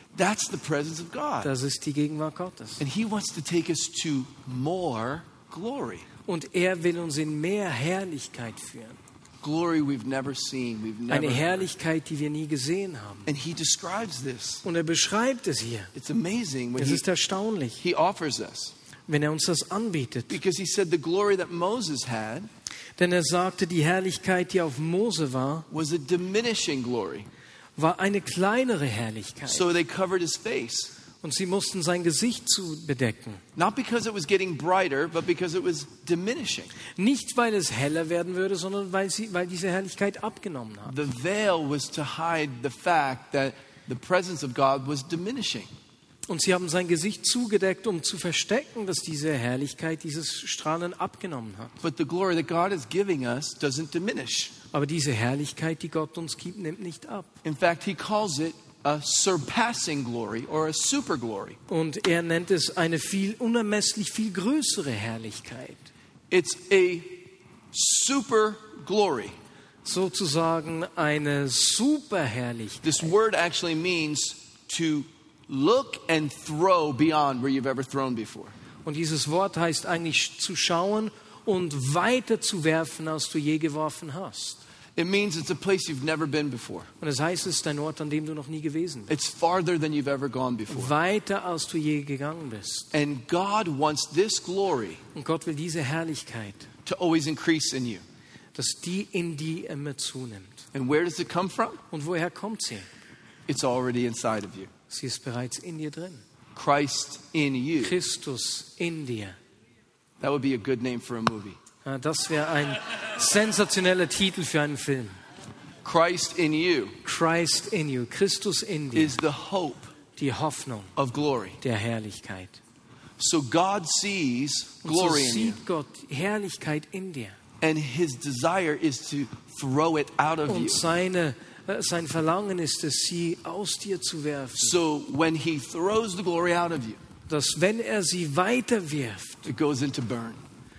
That's the presence of God. Das ist die Gegenwart Gottes. And He wants to take us to more glory. Und er will uns in mehr Herrlichkeit führen. Glory we've never seen, we've never Eine Herrlichkeit, die wir nie gesehen haben. And He describes this. Und er beschreibt es hier. It's amazing when Es he, ist erstaunlich, he offers us. wenn er uns das anbietet. Because He said the glory that Moses had Denn er sagte, die Herrlichkeit, die auf Mose war, was a diminishing glory. war eine kleinere Herrlichkeit. So they covered His face. Und sie mussten sein Gesicht zu bedecken. Not because it was getting brighter, but because it was diminishing. Nicht, weil es heller werden würde, sondern weil, sie, weil diese Herrlichkeit abgenommen hat. The veil was to hide the fact that the presence of God was diminishing. Und sie haben sein Gesicht zugedeckt, um zu verstecken, dass diese Herrlichkeit dieses Strahlen abgenommen hat. But the glory that God is giving us doesn't diminish. Aber diese Herrlichkeit, die Gott uns gibt, nimmt nicht ab. In fact, he calls it a surpassing glory or a super glory. Und er nennt es eine viel unermesslich viel größere Herrlichkeit. It's a super glory. Sozusagen eine Superherrlichkeit. This word actually means to look and throw beyond where you've ever thrown before. Und dieses Wort heißt eigentlich zu schauen und weiter zu werfen, als du je geworfen hast. It means it's a place you've never been before. Und das heißt, es ist ein Ort, an dem du noch nie gewesen bist. It's farther than you've ever gone before. Weiter, als du je gegangen bist. And God wants this glory Und Gott will diese Herrlichkeit, to always increase in you. dass die in dir immer zunimmt. And where does it come from? Und woher kommt sie? It's already inside of you. Sie ist bereits in dir drin. Christ in you. Christus in dir. That would be a good name for a movie. Ja, das wäre ein sensationeller Titel für einen Film. Christ in you Christ in you, Christus in dir, is the hope die Hoffnung of glory. der Herrlichkeit. So God sees Und so glory in you, sieht Gott Herrlichkeit in dir. and his desire is to throw it out of you. Und seine, äh, sein Verlangen ist es, sie aus dir zu werfen. So when he throws the glory out of you, Dass wenn er sie weiterwirft, it goes into burn.